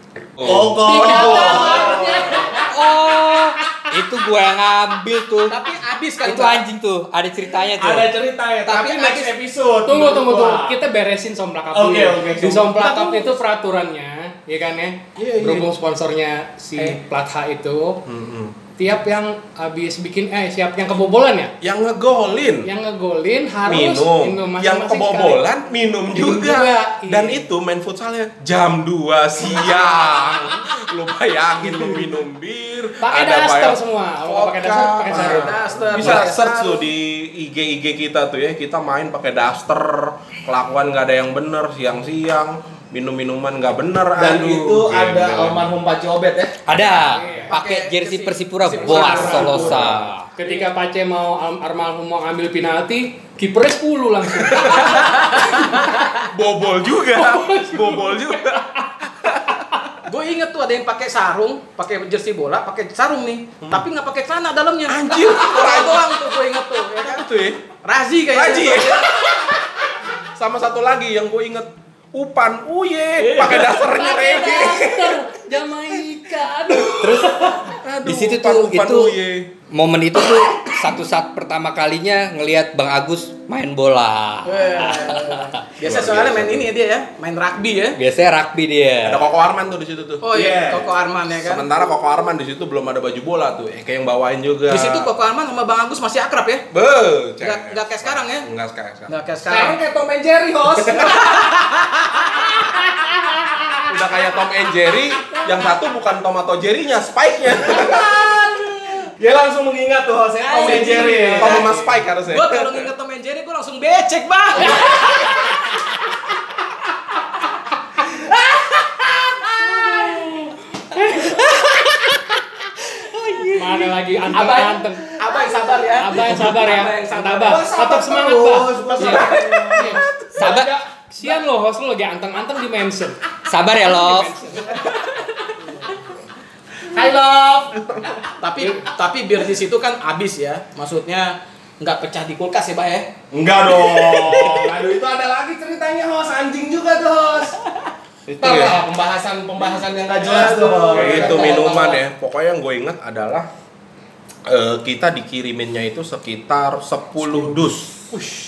Oh, Iya, Tidak ada. Oh, itu gue yang ngambil tuh. Tapi habis kan Itu anjing tuh, ada ceritanya tuh. ada cerita ya, tapi, Tapi next abis- episode. Tunggu tunggu Menurut tunggu. gua. Kita beresin somplak Oke, dulu. ya. oke, Di Somplak. somplak Cup itu peraturannya, ya kan ya? Iya, iya. Berhubung sponsornya si Eh. Platha itu, tiap yang habis bikin eh siap yang kebobolan ya, Yang ngegolin. yang ngegolin harus minum, yang masing-masing kebobolan minum juga. juga, iya. Dan itu main futsalnya jam 2 siang. lu bayangin lu minum bir, Pakai daster bayang- semua. Kalau nggak pakai daster, pakai sarung. Nah, Daster, Bisa pakai search sarung. tuh di IG-IG kita tuh ya, kita main pakai daster, kelakuan nggak ada yang bener siang-siang, minum-minuman nggak bener. Dan aduh. itu ada Gembel. almarhum Paci Obet ya. Ada, Iya. pakai jersey Persi- Persipura Persipura. Boas Solosa. sekali. Ketika Pace mau al- almarhum mau ambil penalti, kipernya 10 langsung. bobol juga, bobol juga. Gue inget tuh ada yang pakai sarung, pakai jersey bola, pakai sarung nih, tapi nggak pakai celana dalamnya. Anjir. orang doang tuh gue inget tuh. Ya kan? Itu ya. Razi kayaknya. Haji. Sama satu lagi yang gue inget Upan, uye, Iya. pakai dasarnya Pakai reggae. daster Jamaika. Aduh. Aduh, iya. Di situ Upan, tuh Upan, itu uye. momen itu tuh satu saat pertama kalinya ngelihat Bang Agus main bola. Wah. Biasa soalnya main ini ya dia ya, main rugby ya. Biasanya rugby dia. Ada Koko Arman tuh di situ tuh. Oh iya, Yeah. Koko Arman ya kan. Sementara Koko Arman di situ belum ada baju bola tuh, eh, kayak yang bawain juga. Di situ Koko Arman sama Bang Agus masih akrab ya. Be, Iya. Nggak nggak kayak sekarang ya. Enggak kayak sekarang. Nggak kayak sekarang. Sekarang kayak Tom and Jerry, host. Udah kayak Tom and Jerry, yang satu bukan tomato Jerry-nya, Spike-nya. Dia langsung mengingat tuh host ya, Tom and Jerry. Iya. ya. Tom sama Spike harusnya. Gue kalau nginget Tom and Jerry, gue langsung becek bang. Mana lagi anteng-anteng. Abang sabar ya. Abah yang sabar ya. Abah yang sabar. Sabar. Gua sabar Tetap semangat, terus, Pak. gua Iya. sabar. Iya. Sabar. Ada- Sian lo host lo lagi anteng-anteng di mention. Sabar ya, Love. Hai love. Tapi tapi bir di situ kan abis ya. Maksudnya nggak pecah di kulkas ya, Pak ya. Enggak dong. Oh. Aduh, itu ada lagi ceritanya, host. Anjing juga tuh, host. Itu Tahu ya. lah pembahasan-pembahasan yang gak jelas Iya, tuh. host. itu Tahu, minuman tahu. ya pokoknya yang gue inget adalah eh, kita dikiriminnya itu sekitar 10 dus